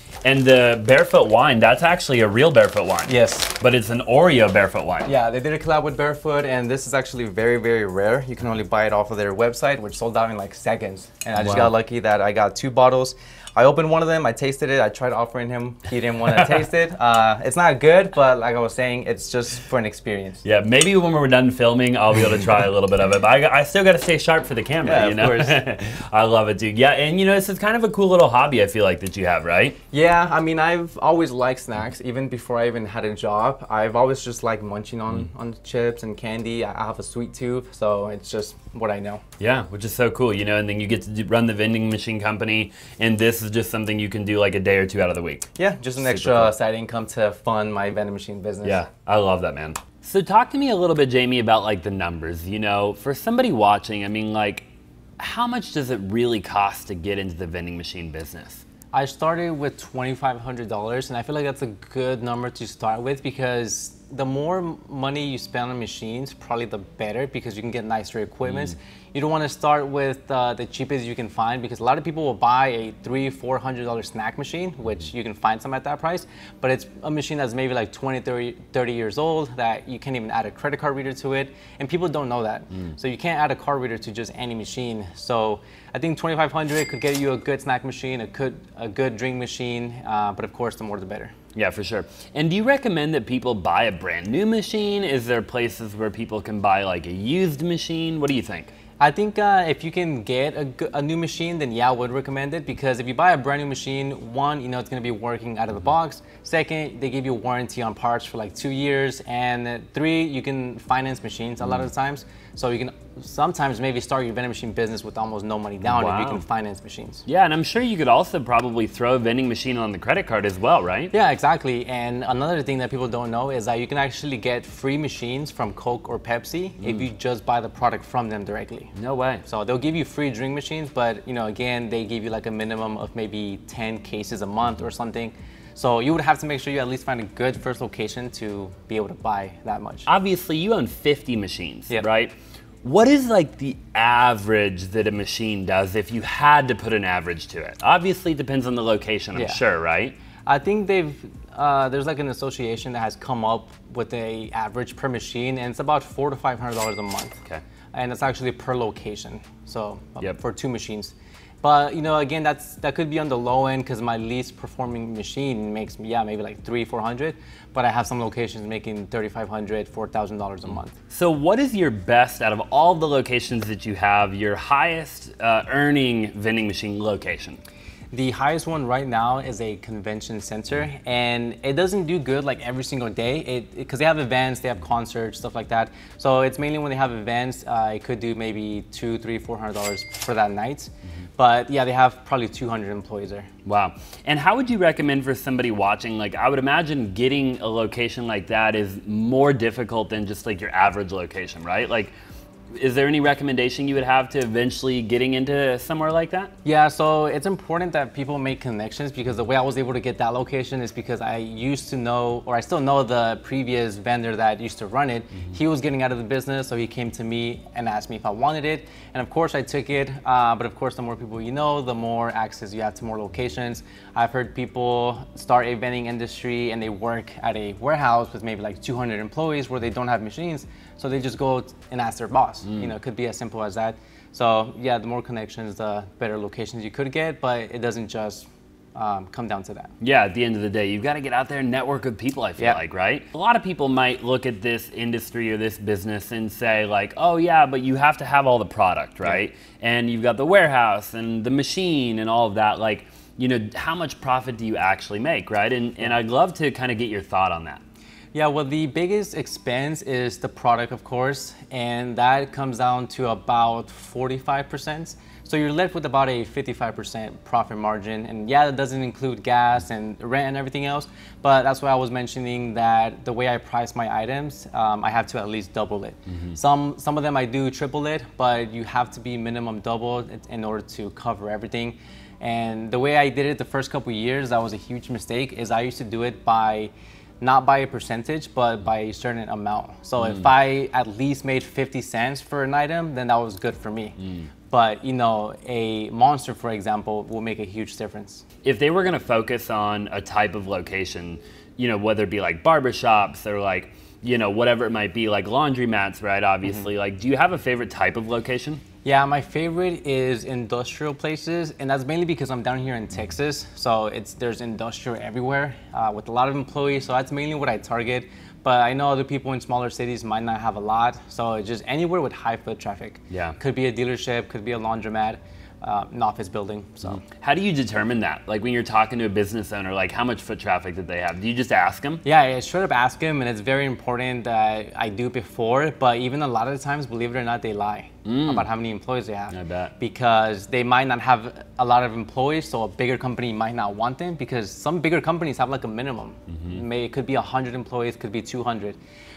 And the barefoot wine, that's actually a real barefoot wine. Yes. But it's an Oreo barefoot wine. Yeah, they did a collab with Barefoot, and this is actually very, very rare. You can only buy it off of their website, which sold out in like seconds. And I just Wow. got lucky that I got two bottles. I opened one of them, I tasted it, I tried offering him, he didn't want to taste it. Uh, it's not good, but like I was saying, it's just for an experience. Yeah, maybe when we're done filming, I'll be able to try a little bit of it. But I, I still got to stay sharp for the camera, Yeah, you of know? course. I love it, dude. Yeah, and you know, this is kind of a cool little hobby I feel like that you have, right? Yeah, I mean, I've always liked snacks, even before I even had a job. I've always just liked munching on, on chips and candy. I I have a sweet tooth, so it's just what I know. Yeah, which is so cool, you know, and then you get to do, run the vending machine company, and this is just something you can do like a day or two out of the week. Yeah, just an Super extra cool. side income to fund my vending machine business. Yeah, I love that, man. So talk to me a little bit, Jaime, about like the numbers. You know, for somebody watching, I mean, like, how much does it really cost to get into the vending machine business? I started with $2,500, and I feel like that's a good number to start with because the more money you spend on machines, probably the better because you can get nicer equipment. You don't want to start with uh, the cheapest you can find because a lot of people will buy a three, four hundred dollar snack machine, which you can find some at that price, but it's a machine that's maybe like 20, 30, 30 years old that you can't even add a credit card reader to it, and people don't know that. So you can't add a card reader to just any machine. So I think 2500 could get you a good snack machine, a good, a good drink machine, uh, but of course, the more the better. Yeah, for sure. And do you recommend that people buy a brand new machine? Is there places where people can buy like a used machine? What do you think? I think uh, if you can get a new machine, then yeah, I would recommend it because if you buy a brand new machine, one, you know it's going to be working out of the box. Second, they give you a warranty on parts for like two years, and uh, three, you can finance machines a lot of the times. So you can sometimes maybe start your vending machine business with almost no money down if you can finance machines. Yeah, and I'm sure you could also probably throw a vending machine on the credit card as well, right? Yeah, exactly. And another thing that people don't know is that you can actually get free machines from Coke or Pepsi if you mm. just buy the product from them directly. No way. So they'll give you free drink machines, but you know, again, they give you like a minimum of maybe 10 cases a month or something. So you would have to make sure you at least find a good first location to be able to buy that much. Obviously, you own 50 machines, Yep. right? What is like the average that a machine does if you had to put an average to it? Obviously, it depends on the location, I'm Yeah. sure, right? I think they've uh, there's like an association that has come up with a average per machine, and it's about four to five hundred dollars a month. Okay. And it's actually per location, so uh, Yep. for two machines. But you know, again, that's that could be on the low end because my least performing machine makes yeah maybe like three four hundred, but I have some locations making thirty five hundred four thousand dollars a month. So, what is your best out of all the locations that you have? Your highest uh, earning vending machine location? The highest one right now is a convention center, and it doesn't do good like every single day. It because they have events, they have concerts, stuff like that. So it's mainly when they have events. Uh, it could do maybe two, three, four hundred dollars for that night. But yeah, they have probably 200 employees there. Wow. And how would you recommend for somebody watching? Like, I would imagine getting a location like that is more difficult than just like your average location, right? Like, is there any recommendation you would have to eventually getting into somewhere like that? Yeah, so it's important that people make connections because the way I was able to get that location is because I used to know, or I still know the previous vendor that used to run it. He was getting out of the business, so he came to me and asked me if I wanted it. And of course, I took it. Uh, but of course, the more people you know, the more access you have to more locations. I've heard people start a vending industry and they work at a warehouse with maybe like 200 employees where they don't have machines. So they just go and ask their boss. You know, it could be as simple as that. So yeah, the more connections, the better locations you could get, but it doesn't just um, come down to that. Yeah, at the end of the day, you've got to get out there and network with people, I feel Yeah. like, right? A lot of people might look at this industry or this business and say, like, oh, yeah, but you have to have all the product, right? And you've got the warehouse and the machine and all of that. Like, you know, how much profit do you actually make, right? And, and I'd love to kind of get your thought on that. Yeah, well, the biggest expense is the product, of course, and that comes down to about 45%. So you're left with about a 55% profit margin. And yeah, that doesn't include gas and rent and everything else, but that's why I was mentioning that the way I price my items, um, I have to at least double it. Some, some of them I do triple it, but you have to be minimum double in- in order to cover everything. And the way I did it the first couple years, that was a huge mistake, is I used to do it by not by a percentage, but by a certain amount. So if mm. I at least made 50 cents for an item, then that was good for me. Mm. But you know, a monster, for example, will make a huge difference. if they were going to focus on a type of location, you know, whether it be like barbershops or like, you know, whatever it might be, like laundromats, right? Obviously, mm-hmm. like, do you have a favorite type of location? Yeah, my favorite is industrial places, and that's mainly because I'm down here in Texas. So it's there's industrial everywhere uh, with a lot of employees. So that's mainly what I target. But I know other people in smaller cities might not have a lot. So it's just anywhere with high foot traffic. Yeah. Could be a dealership, could be a laundromat, uh, an office building. So. Mm-hmm. How do you determine that? Like when you're talking to a business owner, like how much foot traffic did they have? Do you just ask them? Yeah, I straight up ask him, and it's very important that I do before. But even a lot of the times, believe it or not, they lie mm. about how many employees they have. I bet. Because they might not have a lot of employees, so a bigger company might not want them. Because some bigger companies have like a minimum. Mm-hmm. May it could be 100 employees, could be 200.